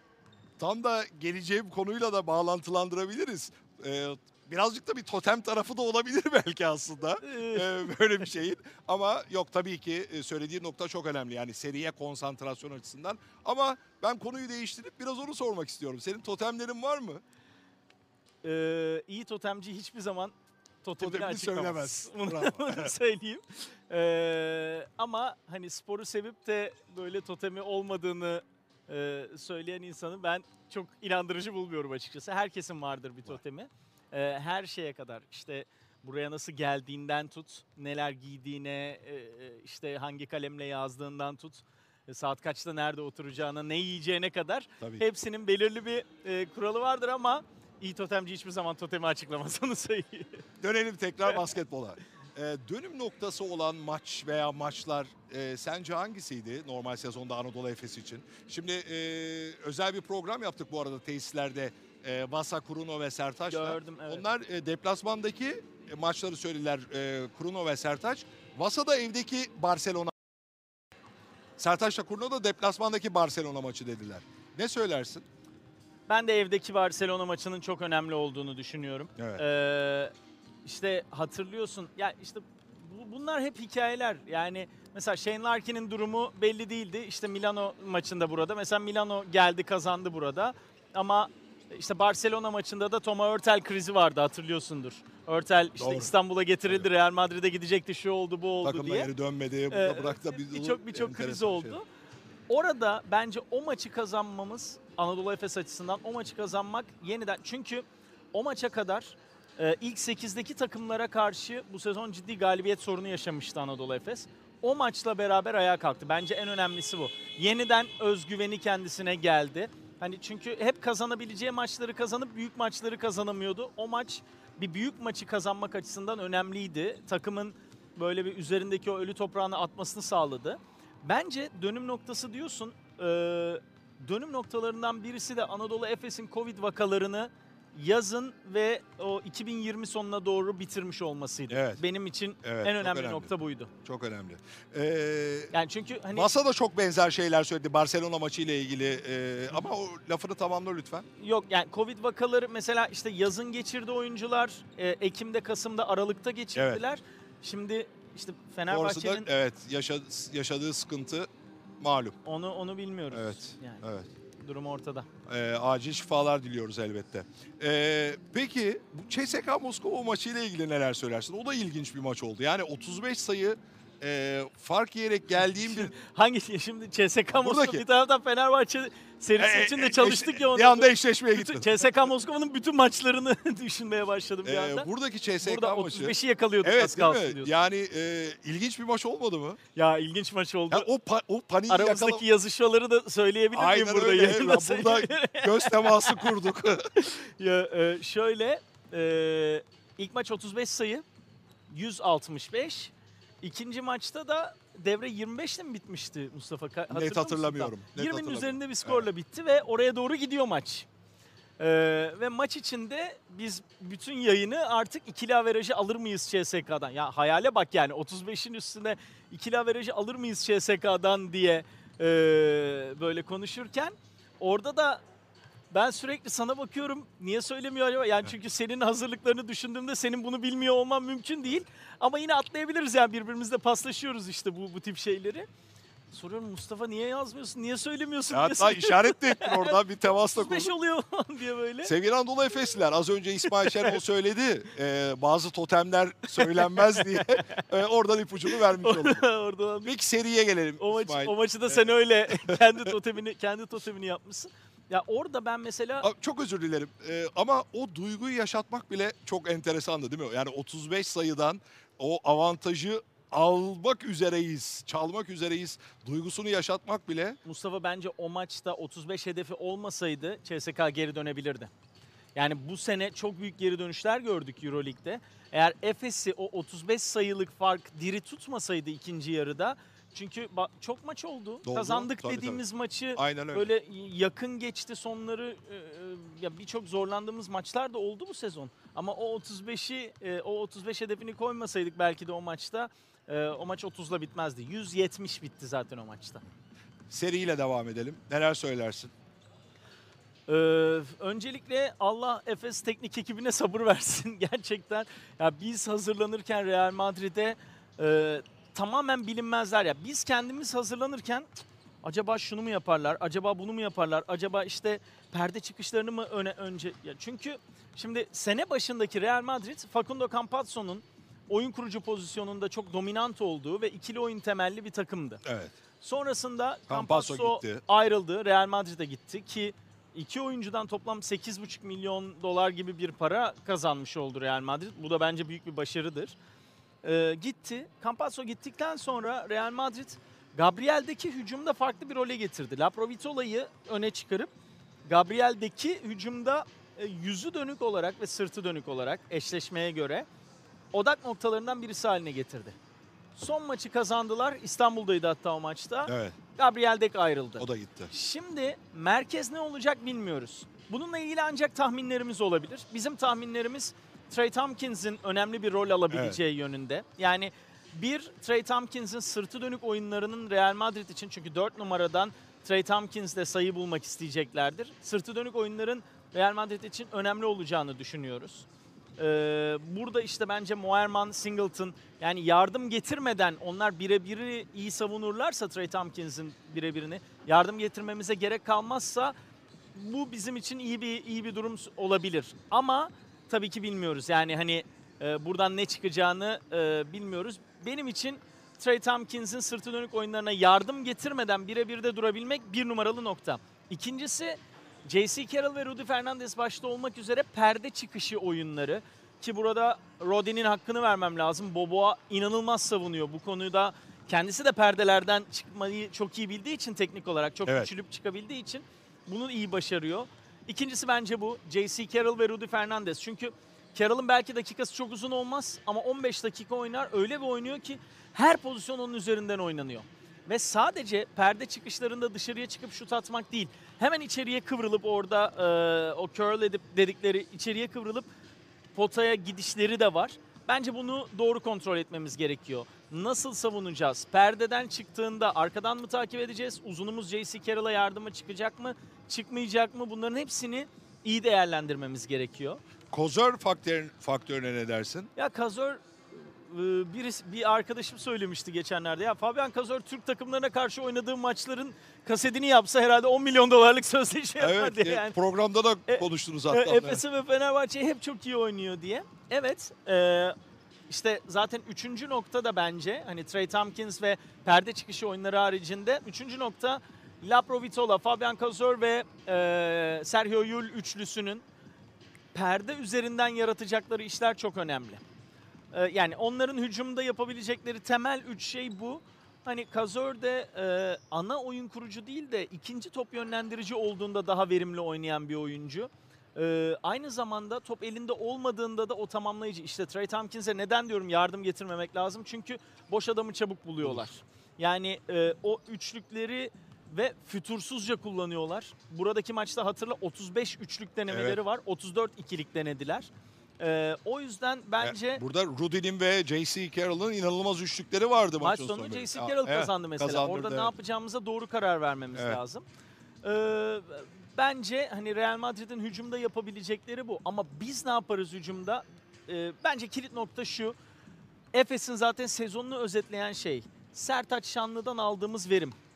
Tam da geleceğim konuyla da bağlantılandırabiliriz. Ee, birazcık da bir totem tarafı da olabilir belki aslında. Ee, böyle bir şeyin. Ama yok tabii ki e, söylediği nokta çok önemli. Yani seriye konsantrasyon açısından. Ama ben konuyu değiştirip biraz onu sormak istiyorum. Senin totemlerin var mı? Ee, iyi totemci hiçbir zaman totemini, Totemini açıklamaz. söylemez. Bunu, söyleyeyim. Ee, ama hani sporu sevip de böyle totemi olmadığını e, söyleyen insanı ben çok inandırıcı bulmuyorum açıkçası. Herkesin vardır bir totemi. Ee, her şeye kadar işte buraya nasıl geldiğinden tut, neler giydiğine, e, e, işte hangi kalemle yazdığından tut, e, saat kaçta nerede oturacağına, ne yiyeceğine kadar Tabii. hepsinin belirli bir e, kuralı vardır ama iyi totemci hiçbir zaman totemi açıklamaz onu söyleyeyim. Dönelim tekrar basketbola. Ee, dönüm noktası olan maç veya maçlar e, sence hangisiydi normal sezonda Anadolu Efes için? Şimdi e, özel bir program yaptık bu arada tesislerde. E, Vasa, Kuruno ve Sertaç'la. Gördüm, evet. Onlar e, deplasmandaki e, maçları söylediler e, Kuruno ve Sertaç. Vasa'da evdeki Barcelona. Sertaç'la Kuruno da deplasmandaki Barcelona maçı dediler. Ne söylersin? Ben de evdeki Barcelona maçının çok önemli olduğunu düşünüyorum. Evet. Ee, işte hatırlıyorsun ya işte bu- bunlar hep hikayeler. Yani mesela Shane Larkin'in durumu belli değildi. İşte Milano maçında burada. Mesela Milano geldi kazandı burada. Ama işte Barcelona maçında da Thomas Örtel krizi vardı hatırlıyorsundur. Örtel işte Doğru. İstanbul'a getirildi. Real Madrid'e gidecekti şu oldu bu oldu Takımda diye. geri dönmedi. Burada Ee, bıraktı. Bir- Birçok birçok kriz enteresan oldu. şey. Orada bence o maçı kazanmamız Anadolu Efes açısından o maçı kazanmak yeniden çünkü o maça kadar e, ilk 8'deki takımlara karşı bu sezon ciddi galibiyet sorunu yaşamıştı Anadolu Efes. O maçla beraber ayağa kalktı. Bence en önemlisi bu. Yeniden özgüveni kendisine geldi. Hani çünkü hep kazanabileceği maçları kazanıp büyük maçları kazanamıyordu. O maç bir büyük maçı kazanmak açısından önemliydi. Takımın böyle bir üzerindeki o ölü toprağını atmasını sağladı. Bence dönüm noktası diyorsun. eee, dönüm noktalarından birisi de Anadolu Efes'in Covid vakalarını yazın ve o 2020 sonuna doğru bitirmiş olmasıydı. Evet. Benim için Evet, en çok önemli, önemli. nokta buydu. Çok önemli. Ee, Yani çünkü hani Masa da çok benzer şeyler söyledi Barcelona maçı ile ilgili. Ee, ama o lafını tamamla lütfen. yok yani Covid vakaları mesela işte yazın geçirdi oyuncular, e, Ekim'de, Kasım'da, Aralık'ta geçirdiler. Şimdi işte Fenerbahçe'nin evet yaşa- yaşadığı sıkıntı malum. onu onu bilmiyoruz. Evet. Yani Evet. durum ortada. Ee, acil şifalar diliyoruz elbette. Ee, peki bu CSKA Moskova maçı ile ilgili neler söylersin? O da ilginç bir maç oldu. Yani 35 sayı e, fark yiyerek geldiğim bir Hangi şimdi CSK Moskova bir taraftan Fenerbahçe serisi E, için e, de çalıştık eş- ya Bir onu. anda eşleşmeye Bütün, gittin. CSK Moskova'nın bütün maçlarını düşünmeye başladım bir anda. buradaki CSKA Burada maçı. 35'i yakalıyorduk Evet az kalsın diyorsun. Yani e, ilginç bir maç olmadı mı? Ya ilginç maç oldu. Ya o pa- o paniği Aramızdaki yakala- yazışmaları da söyleyebilir miyim burada öyle. Ben burada göz teması kurduk. ya, e, şöyle e, ilk maç 35 sayı 165. İkinci maçta da devre 25'te mi bitmişti Mustafa? Hatırlıyor musun? hatırlamıyorum. Net 20'nin hatırlamıyorum. üzerinde bir skorla bitti ve oraya doğru gidiyor maç. Ee, ve maç içinde biz bütün yayını artık ikili averajı alır mıyız CSK'dan? Ya hayale bak yani 35'in üstüne ikili averajı alır mıyız CSK'dan diye ee, böyle konuşurken orada da ben sürekli sana bakıyorum. Niye söylemiyor acaba? Yani çünkü senin hazırlıklarını düşündüğümde senin bunu bilmiyor olman mümkün değil. Ama yine atlayabiliriz yani birbirimizle paslaşıyoruz işte bu bu tip şeyleri. Soruyorum Mustafa niye yazmıyorsun? Niye söylemiyorsun? diye Hatta soruyorum. işaret de ettin oradan bir temasla 35 kurduk. oluyor falan diye böyle. Sevgili Anadolu Efesliler az önce İsmail Şenol söyledi. Ee, bazı totemler söylenmez diye Ee, oradan ipucunu vermiş oldum. Oradan Peki seriye gelelim o, maç, İsmail. o maçı da sen öyle kendi totemini kendi totemini yapmışsın. Ya orada ben mesela Abi Çok özür dilerim Ee, ama o duyguyu yaşatmak bile çok enteresandı değil mi? Yani 35 sayıdan o avantajı almak üzereyiz, çalmak üzereyiz duygusunu yaşatmak bile Mustafa bence o maçta 35 hedefi olmasaydı CSK geri dönebilirdi. Yani bu sene çok büyük geri dönüşler gördük Euroleague'de. Eğer Efes'i o 35 sayılık fark diri tutmasaydı ikinci yarıda çünkü çok maç oldu. Doldu. Kazandık Tabii, dediğimiz maçı aynen öyle. böyle yakın geçti sonları e, e, ya birçok zorlandığımız maçlar da oldu bu sezon. Ama o 35'i e, o 35 hedefini koymasaydık belki de o maçta e, o maç 30'la bitmezdi. 170 bitti zaten o maçta. Seriyle devam edelim. Neler söylersin? Ee, öncelikle Allah Efes teknik ekibine sabır versin gerçekten. Ya biz hazırlanırken Real Madrid'e e, tamamen bilinmezler ya. Biz kendimiz hazırlanırken "Cık, acaba şunu mu yaparlar? Acaba bunu mu yaparlar? Acaba işte perde çıkışlarını mı öne önce ya çünkü şimdi sene başındaki Real Madrid Facundo Campazzo'nun oyun kurucu pozisyonunda çok dominant olduğu ve ikili oyun temelli bir takımdı. Evet. Sonrasında Campazzo Campazzo gitti. ayrıldı. Real Madrid'e gitti ki iki oyuncudan toplam 8,5 milyon dolar gibi bir para kazanmış oldu Real Madrid. Bu da bence büyük bir başarıdır. Ee, gitti. Campazzo gittikten sonra Real Madrid Gabriel'deki hücumda farklı bir role getirdi. Laprovitola'yı öne çıkarıp Gabriel'deki hücumda e, yüzü dönük olarak ve sırtı dönük olarak eşleşmeye göre odak noktalarından birisi haline getirdi. Son maçı kazandılar. İstanbul'daydı hatta o maçta. Evet. Gabriel Dek ayrıldı. O da gitti. Şimdi merkez ne olacak bilmiyoruz. Bununla ilgili ancak tahminlerimiz olabilir. Bizim tahminlerimiz Trey Tompkins'in önemli bir rol alabileceği yönünde. Yani bir Trey Tompkins'in sırtı dönük oyunlarının Real Madrid için çünkü 4 numaradan Trey Tompkins'le sayı bulmak isteyeceklerdir. Sırtı dönük oyunların Real Madrid için önemli olacağını düşünüyoruz. Ee, burada işte bence Moerman, Singleton yani yardım getirmeden onlar birebiri iyi savunurlarsa Trey Tompkins'in birebirini yardım getirmemize gerek kalmazsa bu bizim için iyi bir iyi bir durum olabilir. Ama tabii ki bilmiyoruz. Yani hani e, buradan ne çıkacağını e, bilmiyoruz. Benim için Trey Tompkins'in sırtı dönük oyunlarına yardım getirmeden birebir de durabilmek bir numaralı nokta. İkincisi J.C. Carroll ve Rudy Fernandez başta olmak üzere perde çıkışı oyunları. Ki burada Roddy'nin hakkını vermem lazım. Boboa inanılmaz savunuyor. Bu konuda kendisi de perdelerden çıkmayı çok iyi bildiği için teknik olarak çok Evet. küçülüp çıkabildiği için bunu iyi başarıyor. İkincisi bence bu. J.C. Carroll ve Rudy Fernandez. Çünkü Carroll'ın belki dakikası çok uzun olmaz ama 15 dakika oynar. Öyle bir oynuyor ki her pozisyon onun üzerinden oynanıyor. Ve sadece perde çıkışlarında dışarıya çıkıp şut atmak değil. Hemen içeriye kıvrılıp orada e, o curl edip dedikleri içeriye kıvrılıp potaya gidişleri de var. Bence bunu doğru kontrol etmemiz gerekiyor. Nasıl savunacağız? Perdeden çıktığında arkadan mı takip edeceğiz? Uzunumuz J.C. Carroll'a yardıma çıkacak mı? Çıkmayacak mı? Bunların hepsini iyi değerlendirmemiz gerekiyor. Kozör faktör, faktörüne ne dersin? Ya Kazör e, birisi, bir arkadaşım söylemişti geçenlerde. Ya Fabian Kazör Türk takımlarına karşı oynadığı maçların kasetini yapsa herhalde 10 milyon dolarlık sözleşme Evet, diye. e, Yani. programda da E, konuştunuz E, hatta. Efes'e ve Fenerbahçe hep çok iyi oynuyor diye. Evet. e, işte zaten üçüncü nokta da bence hani Trey Tompkins ve perde çıkışı oyunları haricinde üçüncü nokta Lapro Vitola, Fabian Kazor ve e, Sergio Yul üçlüsünün perde üzerinden yaratacakları işler çok önemli. E, yani onların hücumda yapabilecekleri temel üç şey bu. Hani Kazör de e, ana oyun kurucu değil de ikinci top yönlendirici olduğunda daha verimli oynayan bir oyuncu. Ee, aynı zamanda top elinde olmadığında da o tamamlayıcı. İşte Trey Tompkins'e neden diyorum yardım getirmemek lazım? Çünkü boş adamı çabuk buluyorlar. Yani e, o üçlükleri ve fütursuzca kullanıyorlar. Buradaki maçta hatırla 35 üçlük denemeleri Evet. var. 34 ikilik denediler. Ee, o yüzden bence E, Burada Rudy'nin ve J.C. Carroll'ın inanılmaz üçlükleri vardı maç maçın sonu sonunda. J.C. Carroll evet, kazandı mesela. kazandırdı, Orada ne evet. yapacağımıza doğru karar vermemiz Evet. lazım. Ee, bence hani Real Madrid'in hücumda yapabilecekleri bu. Ama biz ne yaparız hücumda? Ee, bence kilit nokta şu. Efes'in zaten sezonunu özetleyen şey. Sertaç Şanlı'dan aldığımız verim.